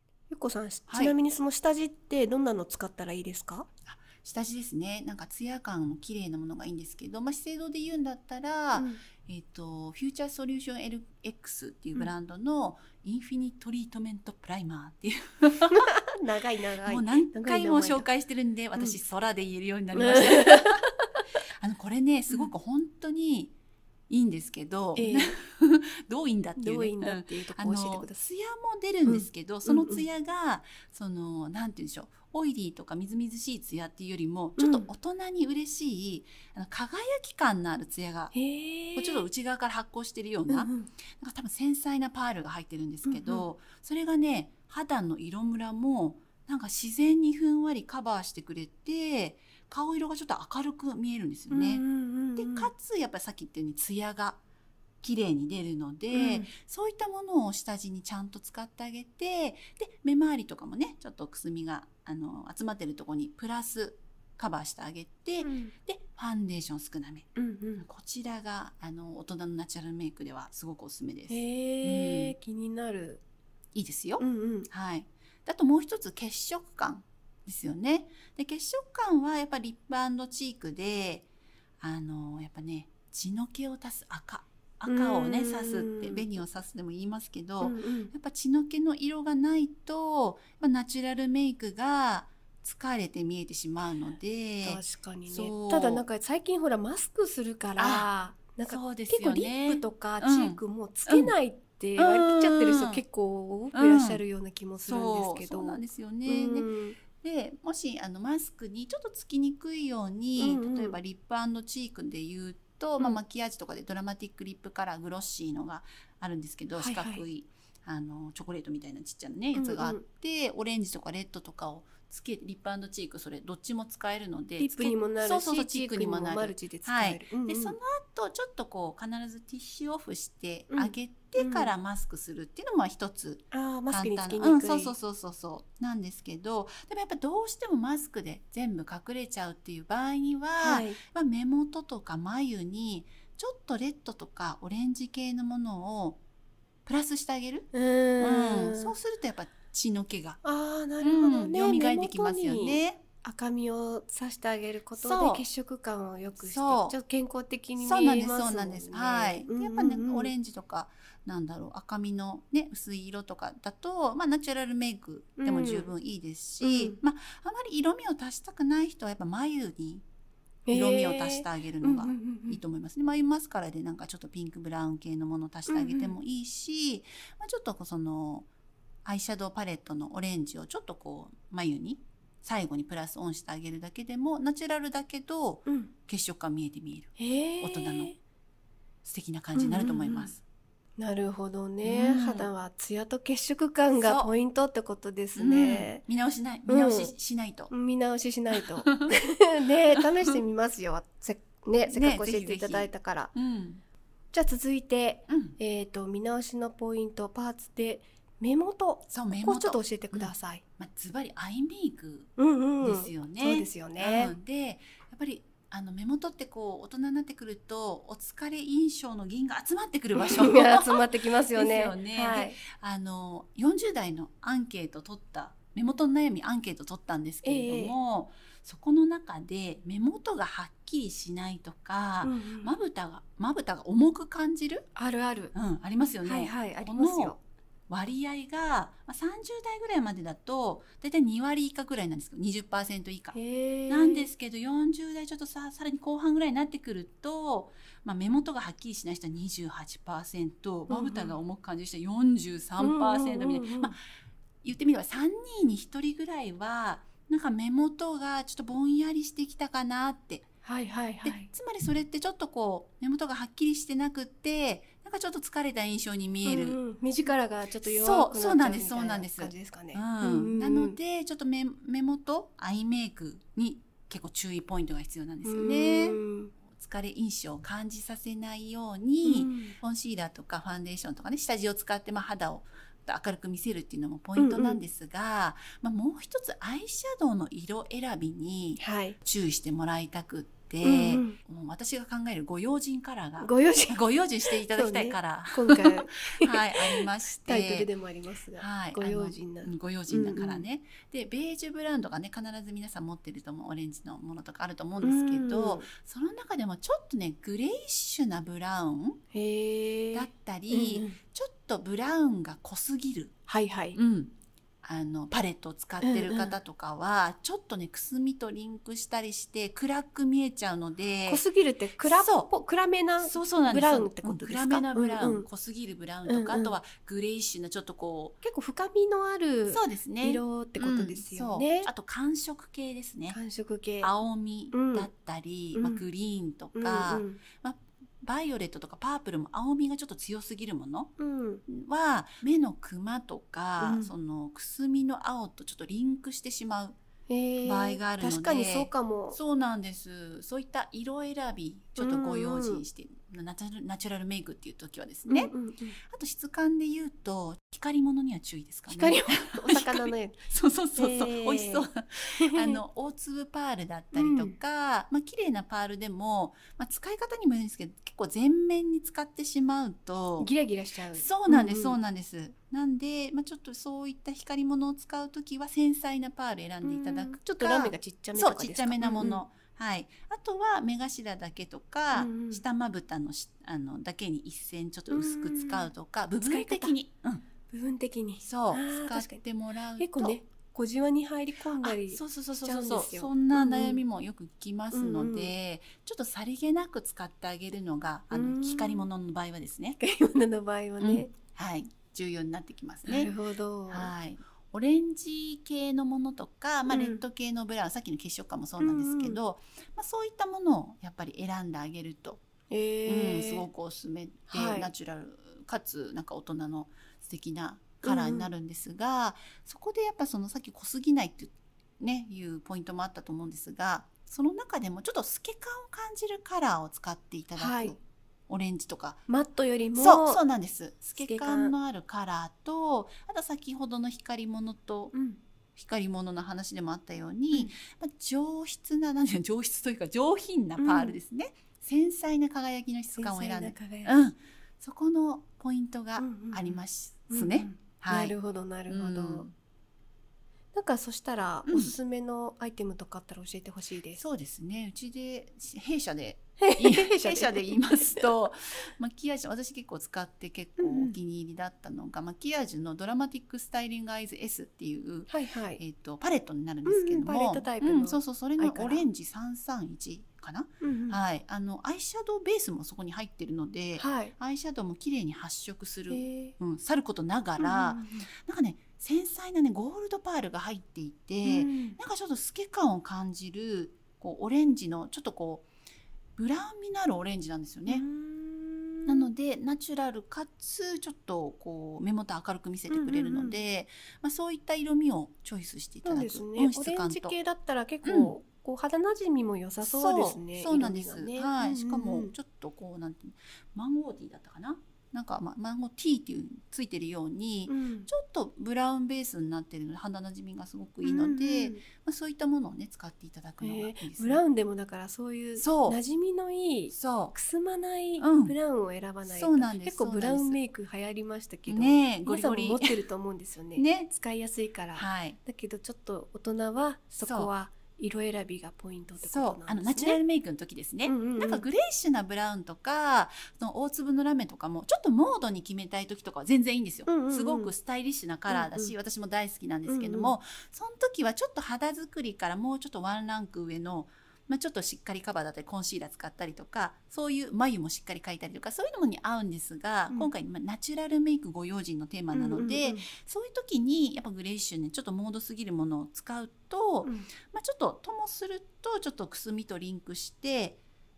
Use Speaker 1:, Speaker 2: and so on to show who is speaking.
Speaker 1: ゆっこさん、ち
Speaker 2: はい
Speaker 1: なみにその下地ってどんなの使ったらいいですか？
Speaker 2: 下地ですね。なんかツヤ感も綺麗なものがいいんですけど、まあ、資生堂で言うんだったら、
Speaker 1: うん
Speaker 2: えっ、と、フューチャーソリューション LX っていうブランドのインフィニトリートメントプライマーっていう、
Speaker 1: 長い長い。
Speaker 2: もう何回も紹介してるんで、
Speaker 1: ん
Speaker 2: 私、空で言えるようになりました。 あの、これね、すごく本当にいいんですけど、
Speaker 1: ええ
Speaker 2: どういいんだっていう、ね。
Speaker 1: どういうんだ
Speaker 2: うん
Speaker 1: っていうと
Speaker 2: あ
Speaker 1: こ
Speaker 2: の
Speaker 1: を教えてくださ
Speaker 2: ツヤも出るんですけど、そのツヤが、そのなんて言うんでしょうオイリーとかみずみずしいツヤっていうよりもちょっと大人に嬉しい、あの輝き感のあるツヤが、
Speaker 1: い。へ
Speaker 2: こうちょっと内側から発光してるよう
Speaker 1: うん
Speaker 2: な,、
Speaker 1: うん
Speaker 2: なんか多分繊細なパールが入ってるんですけど、
Speaker 1: う
Speaker 2: それがね肌の色ムラもなんか自然にふんわりカバーしてくれて顔色がちょっと明るく見えるんですよ
Speaker 1: う
Speaker 2: ね。
Speaker 1: んうんうん
Speaker 2: でかつやっぱりさっき言ったようにツヤが綺麗に出るので、
Speaker 1: うん
Speaker 2: そういったものを下地にちゃんと使ってあげて、で、目周りとかもね、ちょっとくすみが、あの、集まってるとこにプラスカバーしてあげて、
Speaker 1: うん
Speaker 2: で、ファンデーション少なめ。
Speaker 1: うん
Speaker 2: こちらが、あの、大人のナチュラルメイクではすごくおすすめです。
Speaker 1: うん。
Speaker 2: い
Speaker 1: へ
Speaker 2: う
Speaker 1: え気になる。
Speaker 2: いですよ。
Speaker 1: うんうん。
Speaker 2: はい。あともう一つ、血色感ですよね。で、血色感はやっぱリップチークで、あの、やっぱね、血の気を足す赤。赤をね、
Speaker 1: うん
Speaker 2: 刺すって、紅を刺すでも言いますけど、
Speaker 1: うんうん
Speaker 2: やっぱ血の気の色がないと、まあ、ナチュラルメイクが疲れて見えてしまうので
Speaker 1: 確かにね
Speaker 2: そう。
Speaker 1: ただなんか最近ほらマスクするから
Speaker 2: あ、
Speaker 1: なんか
Speaker 2: そうです
Speaker 1: 結構
Speaker 2: よ
Speaker 1: リッ
Speaker 2: ね
Speaker 1: プとかチ
Speaker 2: うん
Speaker 1: ークもつけないって割り切っちゃってる人結構多くいらっしゃるような気もするんです
Speaker 2: そう
Speaker 1: け
Speaker 2: そ
Speaker 1: ど。
Speaker 2: うなんですよね。
Speaker 1: う
Speaker 2: で
Speaker 1: ん
Speaker 2: でもしあのマスクにちょっとつきにくいように、
Speaker 1: うんうん
Speaker 2: 例えばリップチークで言うと、まあ、マキアージュとかでドラマティックリップカラーグロッシーのがあるんですけど、
Speaker 1: はいはい
Speaker 2: 四角いあのチョコレートみたいなちっちゃなねやつがあって、オレンジとかレッドとかをつけリップチークそれどっちも使えるので
Speaker 1: リップにもなるし
Speaker 2: そうそうそう
Speaker 1: チ
Speaker 2: チ
Speaker 1: ー
Speaker 2: ー
Speaker 1: ク
Speaker 2: ク
Speaker 1: に
Speaker 2: に
Speaker 1: も
Speaker 2: もな
Speaker 1: なる
Speaker 2: る
Speaker 1: マルチで使える。うんうん
Speaker 2: でその後ちょっとこう必ずティッシュオフしてあげてからマスクするっていうのも一つ
Speaker 1: あーマスク
Speaker 2: 簡
Speaker 1: につ
Speaker 2: 単
Speaker 1: き
Speaker 2: な、
Speaker 1: にくい。
Speaker 2: うん、そうそうそうそうそうなんですけどでもやっぱどうしてもマスクで全部隠れちゃうっていう場合には、
Speaker 1: はい。
Speaker 2: まあ、目元とか眉にちょっとレッドとかオレンジ系のものをプラスしてあげる、
Speaker 1: う
Speaker 2: う
Speaker 1: ーん。
Speaker 2: そうするとやっぱ血の気が、
Speaker 1: ああな
Speaker 2: う
Speaker 1: るほど
Speaker 2: ん、
Speaker 1: ね。
Speaker 2: 蘇ってきますよ
Speaker 1: 目元に
Speaker 2: ね。
Speaker 1: 赤みをさしてあげるこ
Speaker 2: そ
Speaker 1: と
Speaker 2: う
Speaker 1: で血色感を良くして、ち
Speaker 2: そ
Speaker 1: ょ
Speaker 2: う
Speaker 1: っと健康的に見えま
Speaker 2: そうな
Speaker 1: すも
Speaker 2: んんです、そ
Speaker 1: ね。
Speaker 2: うなんです。はい。でやっぱね、オレ
Speaker 1: ン
Speaker 2: ンジとか、なんだろう、赤みのね、薄い色とかだと、まあ、ナチュラルメイクでも十分いいですし、
Speaker 1: うん
Speaker 2: まあ、あまり色味を足したくない人は、やっぱ眉に色味を足してあげるのがいいと思いますね。眉マスカラでなんかちょっとピンクブラウン系のものを足してあげてもいいし、まあ、ちょっとこうその、アイシャドウパレットのオレンジをちょっとこう、眉に最後にプラスオンしてあげるだけでも、ナチュラルだけど、
Speaker 1: うんうんうんうん
Speaker 2: 血色感見えて見える。
Speaker 1: へー
Speaker 2: 大人の素敵な感じになると思います。
Speaker 1: なるほどね、
Speaker 2: うん
Speaker 1: 肌はツヤと血色感が
Speaker 2: そう
Speaker 1: ポイントってことですね、
Speaker 2: 見直しない、
Speaker 1: うん
Speaker 2: 見直ししないと。
Speaker 1: 見直しし ないとね試してみますよせ,、ね、せっかく教えていただいたから、
Speaker 2: うん。
Speaker 1: じゃあ続いて、
Speaker 2: うん。
Speaker 1: えー、と見直しのポイントパーツで目元
Speaker 2: そう、目
Speaker 1: こうちょっ
Speaker 2: 元。
Speaker 1: と教えてください、
Speaker 2: まあ、ズバリアイメイク
Speaker 1: うんうん
Speaker 2: ですよね。
Speaker 1: そうですよね、
Speaker 2: うんで、やっぱり、あの目元ってこう大人になってくるとお疲れ印象の銀が集まってくる場所
Speaker 1: 集まってきますよね
Speaker 2: ですよね
Speaker 1: はい、
Speaker 2: あの40代のアンケート取った目元の悩みアンケート取ったんですけれども、そこの中で目元がはっきりしないとか
Speaker 1: うんうん
Speaker 2: まぶたがまぶたが重く感じる、
Speaker 1: あるある、
Speaker 2: うん、ありますよね。
Speaker 1: はいはいありますよ
Speaker 2: 割合がまあ30代ぐらいまでだと大体2割以下ぐらいなんですけど20%以下なんですけど40代ちょっとささらに後半ぐらいになってくると、まあ、目元がはっきりしない人は28%まぶたが重く感じる人は43%みたいな、まあ、言ってみれば3人に1人ぐらいはなんか目元がちょっとぼんやりしてきたかなって
Speaker 1: はいはいは
Speaker 2: で
Speaker 1: い。
Speaker 2: つまりそれってちょっとこう目元がはっきりしてなくってなんかちょっと疲れた印象に見える、
Speaker 1: う
Speaker 2: うんん
Speaker 1: うん目力がちょっと弱くなっちゃうみ
Speaker 2: そうそうな
Speaker 1: たい
Speaker 2: んですそうなんです
Speaker 1: 感じですかね。
Speaker 2: なのでちょっと目目元アイメイクに結構注意ポイントが必要なんですよね
Speaker 1: う。ん
Speaker 2: 疲れ印象を感じさせないよう
Speaker 1: う
Speaker 2: に、
Speaker 1: ん
Speaker 2: コンシーラーとかファンデーションとかね下地を使ってまあ肌を明るく見せるっていうのもポイントなんですが、まあ、もう一つアイシャドウの色選びに
Speaker 1: はい。
Speaker 2: 注意してもらいたくって、
Speaker 1: うん
Speaker 2: もう私が考えるご用心カラー
Speaker 1: う
Speaker 2: が
Speaker 1: んご用心
Speaker 2: ご用心していただきたいから、
Speaker 1: 今回
Speaker 2: はい、ありまして。
Speaker 1: タイトルでもありますが、
Speaker 2: はい、
Speaker 1: ご用心な
Speaker 2: あのご用心だからね、でベージュブランドがね必ず皆さん持ってると思うオレンジのものとかあると思うんですけど、
Speaker 1: うん、
Speaker 2: その中でもちょっとねグレイッシュなブラウン
Speaker 1: へえ
Speaker 2: だったり、
Speaker 1: うんうん
Speaker 2: ちょっとブラウンが濃すぎる、
Speaker 1: はいはい、
Speaker 2: あのパレットを使ってる方とかは、ちょっとねくすみとリンクしたりして暗く見えちゃうので
Speaker 1: 濃すぎるって暗っぽ暗めな
Speaker 2: そうそうなんです
Speaker 1: ブラウンってことですか
Speaker 2: うん暗めなブラウン、
Speaker 1: うんうん
Speaker 2: 濃すぎるブラウンとか、
Speaker 1: うんうん
Speaker 2: あとはグレイッシュなちょっとこ
Speaker 1: 結構深みのあ
Speaker 2: う
Speaker 1: る
Speaker 2: そうですね
Speaker 1: 色ってことですよ
Speaker 2: うん
Speaker 1: ね
Speaker 2: そう、あと寒色系ですね
Speaker 1: 寒色系
Speaker 2: 青みだったり、
Speaker 1: うん
Speaker 2: まあ、グリーンとか、
Speaker 1: うん
Speaker 2: バイオレットとかパープルも青みがちょっと強すぎるもの
Speaker 1: うんうん
Speaker 2: は目のクマとか、
Speaker 1: うん
Speaker 2: そのくすみの青とちょっとリンクしてしまう
Speaker 1: へー
Speaker 2: 場合があるので
Speaker 1: 確かにそうかも
Speaker 2: そうなんですそういった色選びちょっとご用心して、ナチュラルナチュラルメイクっていう時はですね、
Speaker 1: うんうんうん
Speaker 2: あと質感で言うと光り物には注意ですかね
Speaker 1: 光お 魚の絵
Speaker 2: そうそうそうそう、
Speaker 1: えー
Speaker 2: 美味しそうあ の大粒パールだったりとか、まあ綺麗なパールでも、まあ、使い方にもよるんですけど結構全面に使ってしまうと
Speaker 1: ギラギラしちゃう
Speaker 2: そうなんです、
Speaker 1: ん
Speaker 2: そうなんです。なんで、まあ、ちょっとそういった光り物を使うときは繊細なパール選んでいただくか、
Speaker 1: ちょっとラメがちっちゃめと
Speaker 2: そう
Speaker 1: かです
Speaker 2: ち
Speaker 1: か
Speaker 2: っちゃめなもの、、はい、あとは目頭だけとか、
Speaker 1: うんうん
Speaker 2: 下まぶたのしあのだけに1線ちょっと薄く使うとか、部
Speaker 1: 使
Speaker 2: 分
Speaker 1: い方
Speaker 2: 的に、うん、
Speaker 1: うんうん部分的に
Speaker 2: そ
Speaker 1: あー
Speaker 2: う
Speaker 1: 確か
Speaker 2: 使っ
Speaker 1: に
Speaker 2: てもらうと
Speaker 1: 結構ね小じわに入り込ん
Speaker 2: あ
Speaker 1: だり
Speaker 2: そうそうそうそう
Speaker 1: しちゃうん
Speaker 2: そ
Speaker 1: で
Speaker 2: う
Speaker 1: すよ
Speaker 2: そんな悩みもよく聞きますので、ちょっとさりげなく使ってあげるのがあ
Speaker 1: うん
Speaker 2: の光り物の場合はですね、
Speaker 1: 買い物の場合はね、
Speaker 2: はい重要になってきます
Speaker 1: な
Speaker 2: ね
Speaker 1: る。ほど、
Speaker 2: はい、オレンジ系のものとか、まあ、
Speaker 1: うん
Speaker 2: レッド系のブラウン、さっきの血色感もそうなんですけど、まあ、そういったものをやっぱり選んであげると、
Speaker 1: え
Speaker 2: う
Speaker 1: ー
Speaker 2: ん、すごくおすすめで、
Speaker 1: はい
Speaker 2: ナチュラルかつなんか大人の素敵なカラーになるんですが、そこでやっぱそのさっき濃すぎないっていう,、ね、いうポイントもあったと思うんですがその中でもちょっと透け感を感じるカラーを使っていただく、
Speaker 1: はい
Speaker 2: オレンジとか
Speaker 1: マットよりも
Speaker 2: そうそうなんです透
Speaker 1: 透け
Speaker 2: け
Speaker 1: 感
Speaker 2: 感のあるカラーとあと先ほどの光り物と
Speaker 1: うん
Speaker 2: 光り物の話でもあったように、まあ、上質な何ていうの上質というか上品なパールですね、繊細な輝きの質感を選んで、
Speaker 1: 繊細な輝き
Speaker 2: うん、そこのポイントがありますね。
Speaker 1: うんうん
Speaker 2: はい
Speaker 1: なるほどなるほど、
Speaker 2: うん
Speaker 1: なんかそしたら、
Speaker 2: うん
Speaker 1: おすすめのアイテムとかあったら教えてほしいです
Speaker 2: そうですねうちで弊社 で
Speaker 1: 弊
Speaker 2: 弊
Speaker 1: 社で
Speaker 2: 社で言います とマキアージュ私結構使って結構お気に入りだったのが、マキアージュのドラマティックスタイリングアイズ S っていう
Speaker 1: はいはい、
Speaker 2: えー、とパレットになるんですけども、
Speaker 1: うんうんパレットタイプの
Speaker 2: うんそうそうそれ
Speaker 1: アイ
Speaker 2: の
Speaker 1: カラー
Speaker 2: オレンジ331かな、
Speaker 1: うんうん
Speaker 2: はいあのアイシャドウベースもそこに入ってるので、
Speaker 1: はい
Speaker 2: アイシャドウも綺麗に発色する、
Speaker 1: え
Speaker 2: うん、さることながら、なんかね繊細なねゴールドパールが入っていて、なんかちょっと透け感を感じるこうオレンジのちょっとこうブラウンになるオレンジなんですよね。なので
Speaker 1: で
Speaker 2: ナチュラルかつちょっとこう目元明るく見せてくれるので、まあ、そういった色味をチョイスしていた
Speaker 1: そう
Speaker 2: だく、
Speaker 1: です
Speaker 2: う
Speaker 1: ね
Speaker 2: ん質
Speaker 1: オレン
Speaker 2: 感
Speaker 1: ジ
Speaker 2: と
Speaker 1: 系だったら結
Speaker 2: う
Speaker 1: 構、
Speaker 2: ん
Speaker 1: こう肌なじみも良さそうですね
Speaker 2: そうそうなんです、
Speaker 1: 色味がね
Speaker 2: はい、
Speaker 1: うんうん
Speaker 2: しかもちょっとこうなんていうのマンゴーティーだったかななんか、まあ、マンゴーティーっていうついてるように、
Speaker 1: うん
Speaker 2: ちょっとブラウンベースになってるので肌なじみがすごくいいので、
Speaker 1: うんうん
Speaker 2: まあ、そういったものをね使っていただくのがいいです
Speaker 1: ブ
Speaker 2: ね、
Speaker 1: ラウンでもだからそういう
Speaker 2: そう
Speaker 1: 馴染みのいい
Speaker 2: そ
Speaker 1: くすまない
Speaker 2: うん
Speaker 1: ブラウンを選ばないと、
Speaker 2: そうなんです
Speaker 1: 結構
Speaker 2: そうな
Speaker 1: ブ
Speaker 2: んです
Speaker 1: ラウンメイク流行りましたけ
Speaker 2: う
Speaker 1: ど、
Speaker 2: ねえゴ
Speaker 1: 皆
Speaker 2: リ
Speaker 1: さん
Speaker 2: ゴ
Speaker 1: も持っ
Speaker 2: リ
Speaker 1: てると思うんですよね
Speaker 2: ね
Speaker 1: 使いやすいから、
Speaker 2: はい
Speaker 1: だけどちょっと大人はそこは色選びがポイントってことなん
Speaker 2: そ
Speaker 1: ですね
Speaker 2: うあのナチュラルメイクの時ですね、
Speaker 1: うんうんうん
Speaker 2: なんかグレーシュなブラウンとかその大粒のラメとかもちょっとモードに決めたい時とかは全然いいんですよ、
Speaker 1: うんうんうん
Speaker 2: すごくスタイリッシュなカラーだし、
Speaker 1: うんう
Speaker 2: 私も大好きなんですけども、その時はちょっと肌作りからもうちょっとワンランク上のまあ、ちょっとしっかりカバーだったりコンシーラー使ったりとかそういう眉もしっかり描いたりとかそういうのもに合うんですが、
Speaker 1: うん
Speaker 2: 今回まあナチュラルメイクご用心のテーマなので、そういう時にやっぱグレイッシュねちょっとモードすぎるものを使うと、
Speaker 1: うん
Speaker 2: まあ、ちょっとともするとちょっとくすみとリンクして